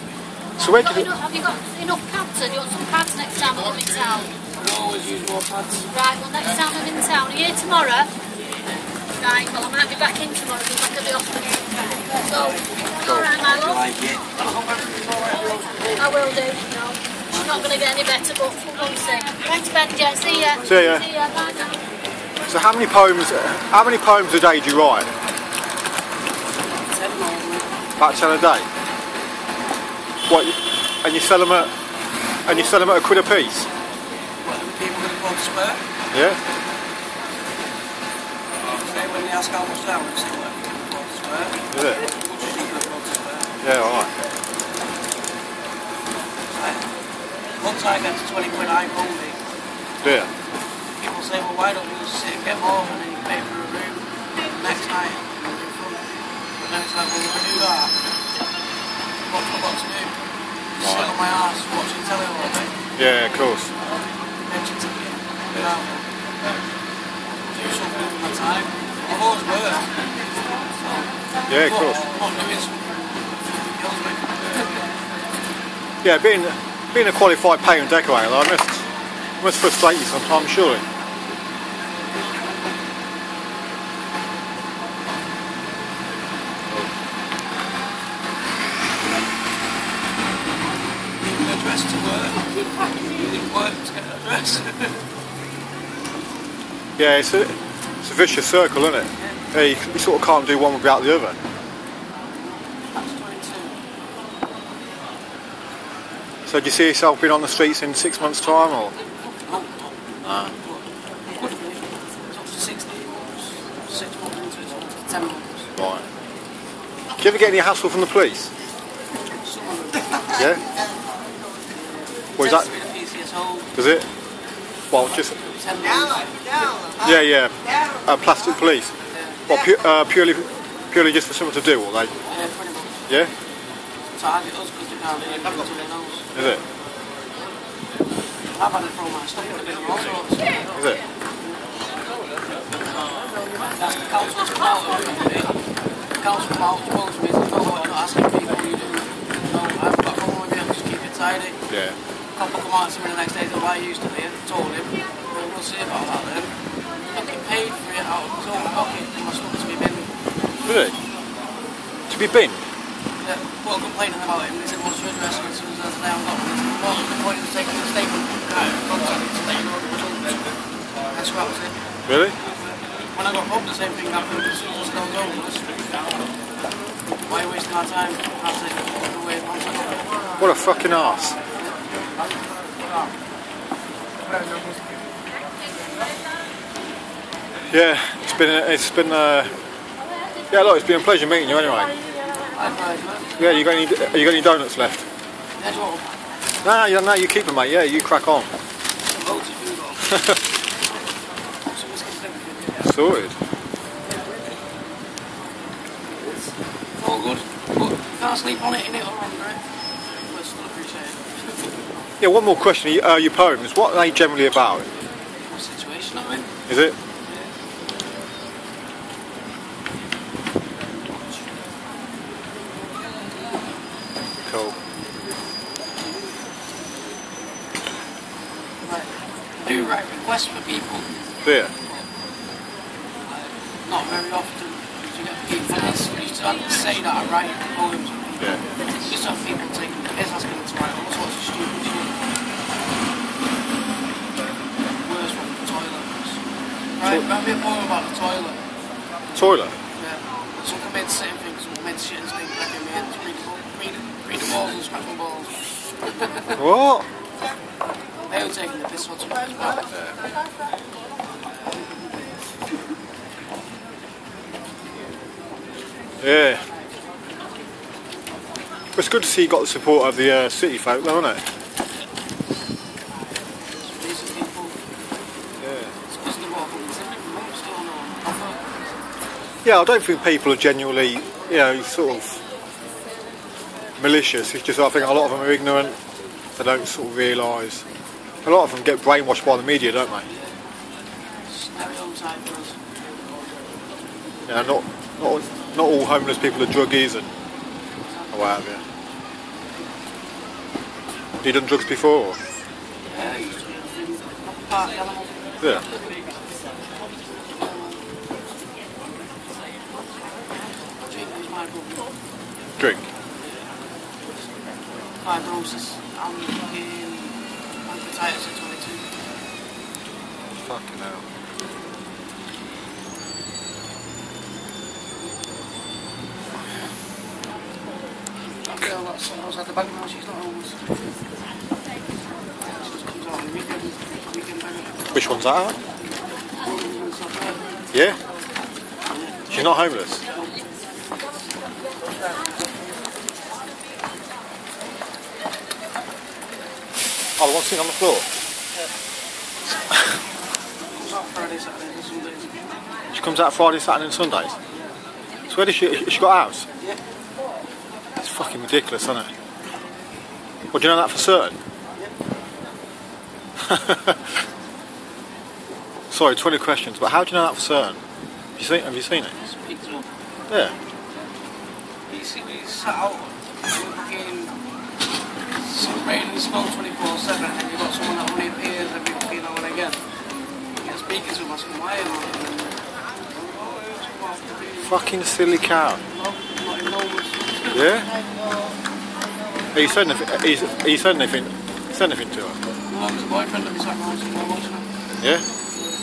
So where Got did you... enough, have you got enough pads? Do you want some pads next time I'm in town? We always use more pads. Right, well next time I'm in town, are you here tomorrow? Right, well I might be back in tomorrow because I'm at the hospital. So, alright my I love, like it. I hope everything's alright. I will do. No, it's not going to get any better, but we'll see. Thanks Benji, see ya. See ya. See ya, bye now. So how many poems, how many poems a day do you write? Ten. About 10 a day? What, and you sell them at, and you sell them at a quid a piece? What, the people that go to spare? Yeah? Say when they ask how much they want, say what people go spare. Is it? Much as you can go to spare. Yeah, alright. Like, Once I get to 20 quid, I'm hungry. Yeah. People say, well, why don't you sit and get more and then you pay for a room next night? But then it's like, well, if I do that, what got to do? Sit on my ass watching telly all day. Yeah, of course. Pension ticket. You know, do something with my time. I've always worked. Yeah, of course. doing something kills. Yeah, being being a qualified paint and decorator, I must must frustrate you sometimes, surely. Address to work. Work to get address. Yeah, it's a, it's a vicious circle, isn't it? Yeah, you, you sort of can't do one without the other. So do you see yourself being on the streets in six months' time, or? Good for me. It's up to 60 months. Six months into it, it's up to 10 months. Right. Do you ever get any hassle from the police? Some of them. Yeah. What is that? to be the PCSO, Does it? Well, just yeah, yeah. Uh, plastic police. Well, pu- uh, purely, purely just for someone to do, or they? Yeah, pretty much. Yeah. Target us because they can't do anything to their nose. Is it? I've had to throw my stuff and all sorts. Is it? That's the council's of. The and me, asking people what you. No, I haven't got a problem with you, just it tidy. Yeah. couple come out to me the next day I used to and told him, well, see about that then. Paid for it out of his own pocket for my stuff. Really? To be? Yeah, about said, what's your address? And as soon as I I got one, the point is taking the statement, right, contact me to let you know the result. I was it. Really? When I got home, the same thing happened. As soon as I was still going, why are you wasting our time? The way once I got there. What a fucking ass. Yeah, it's been it's been uh, yeah look, it's been a pleasure meeting you anyway. Yeah, you got any have you got any donuts left? Nah, you no, you keep them, mate. Yeah, you crack on. loads of food on. Some biscuits and everything. Sorted. All good. But can't sleep on it, innit, or on right? But still appreciate it. Yeah, one more question. Uh, your poems, what are they generally about? What situation I'm in. Is it? Do for people. There. Not very often. You get people used to say that I write poems. Yeah. Just have people taking the piss asking to write all sorts of stupid shit. Worst one, the toilet. Right, write me a poem about the toilet. Toilet. Yeah. Some come in sitting things, some come in shit and stink back in me and read the, read, read the balls and scratch my balls. What? They were taking the piss something as well. Yeah. It's good to see you got the support of the uh, city folk, though, isn't it? Yeah, I don't think people are genuinely, you know, sort of malicious. It's just I think a lot of them are ignorant. They don't sort of realise. A lot of them get brainwashed by the media, don't they? Yeah, not not not all homeless people are druggies and or what have you. Have you done drugs before? Yeah. Drink. Fibrosis. Pancreatitis at 22. Fucking hell. That the now, she's not homeless. She just comes out on the weekend, weekend bag. Which one's that? And stuff like that. Yeah. She's not homeless. Oh, the one sitting on the floor. Comes out Friday, Saturday, and Sundays. She comes out Friday, Saturday, and Sundays. So where does she? Has she got a house? Yeah. It's fucking ridiculous, isn't it? Well, do you know that for certain? Sorry, 20 questions, but how do you know that for certain? Have you seen, have you seen it? Speak to him. Yeah. He's, he's sat out in fucking some rain 24 7 and you've got someone that only appears every fucking now and again. You're speaking to him, asking why. Fucking silly cow. No, not even homeless. Yeah? Are you saying anything, are you, are you saying anything, saying anything to her? No, his boyfriend of his sat around somewhere watching him. Yeah?